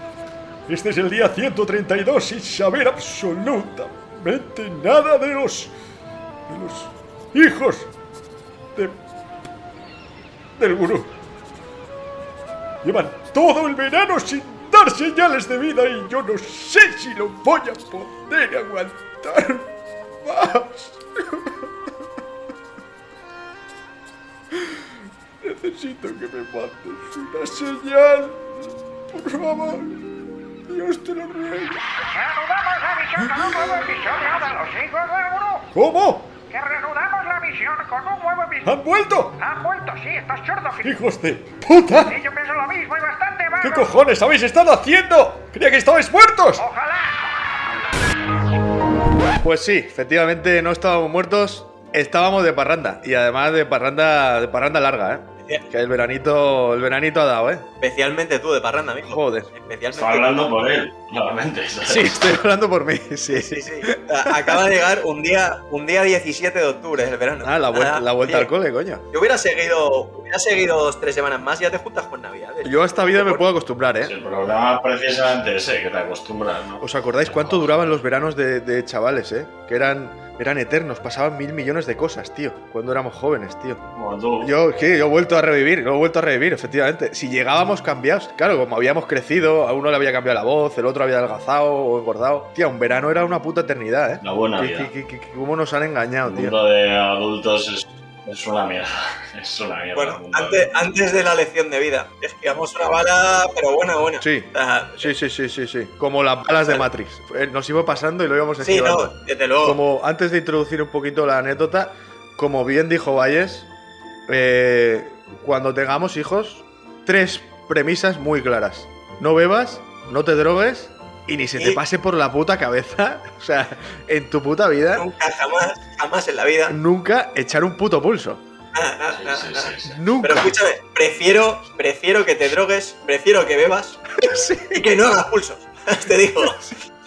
este es el día 132 sin saber absolutamente nada de los. de los hijos de. del gurú. Llevan todo el verano sin dar señales de vida y yo no sé si lo voy a poder aguantar más. Necesito que me mandes una señal. Por favor. Dios te lo ruego. Reanudamos la misión con un nuevo episodio de los hijos del gurú. ¿Cómo? Que reanudamos la misión con un nuevo episodio. ¿Han vuelto? Han vuelto, sí, estás sordo, Gil. ¡Hijos de puta! Sí, yo pienso lo mismo y bastante más. ¿Qué cojones habéis estado haciendo? Creía que estabais muertos. Ojalá. Pues sí, efectivamente no estábamos muertos, estábamos de parranda. Y además de parranda, de parranda larga, ¿eh? Que el veranito, el veranito ha dado, ¿eh? Especialmente tú de parranda, amigo. Joder. Especialmente. Está hablando por él, claramente. ¿sabes? Sí, estoy hablando por mí, sí. Sí, sí. A- Acaba de llegar un día, un día 17 de octubre del verano. Ah, la vuelta, la al cole, coño. Yo hubiera seguido, hubiera seguido dos, tres semanas más y ya te juntas con. Yo a esta vida me puedo acostumbrar, Sí, ¿eh? el problema precisamente ese, que te acostumbras, ¿no? ¿Os acordáis cuánto duraban los veranos de, de chavales, eh? Que eran, eran eternos, pasaban mil millones de cosas, tío, cuando éramos jóvenes, tío. Como tú. Yo, ¿qué? Yo he vuelto a revivir, lo he vuelto a revivir, efectivamente. Si llegábamos cambiados, claro, como habíamos crecido, a uno le había cambiado la voz, el otro había adelgazado o engordado. Tío, un verano era una puta eternidad, ¿eh? La buena ¿Qué- vida. qué- qué- qué- ¿Cómo nos han engañado, El tío? mundo de adultos es, es una mierda. Es una mierda. Bueno, antes, de- antes de la lección de vida, esquivamos una bala, pero buena, buena. Sí. O sea, Sí, sí, sí, sí, sí. Como las balas de Matrix. Eh, Nos iba pasando y lo íbamos sí, esquivando. no, desde luego. Como antes de introducir un poquito la anécdota, como bien dijo Valles, eh, cuando tengamos hijos, tres premisas muy claras. No bebas, no te drogues y ni se te Y- pase por la puta cabeza, o sea, en tu puta vida, Nunca, jamás, jamás en la vida. nunca echar un puto pulso. Nada, nada, Sí, nada, sí, nada. sí, sí. Nunca. Pero escúchame, prefiero, prefiero que te drogues, prefiero que bebas Sí. y que no hagas pulsos. Te digo.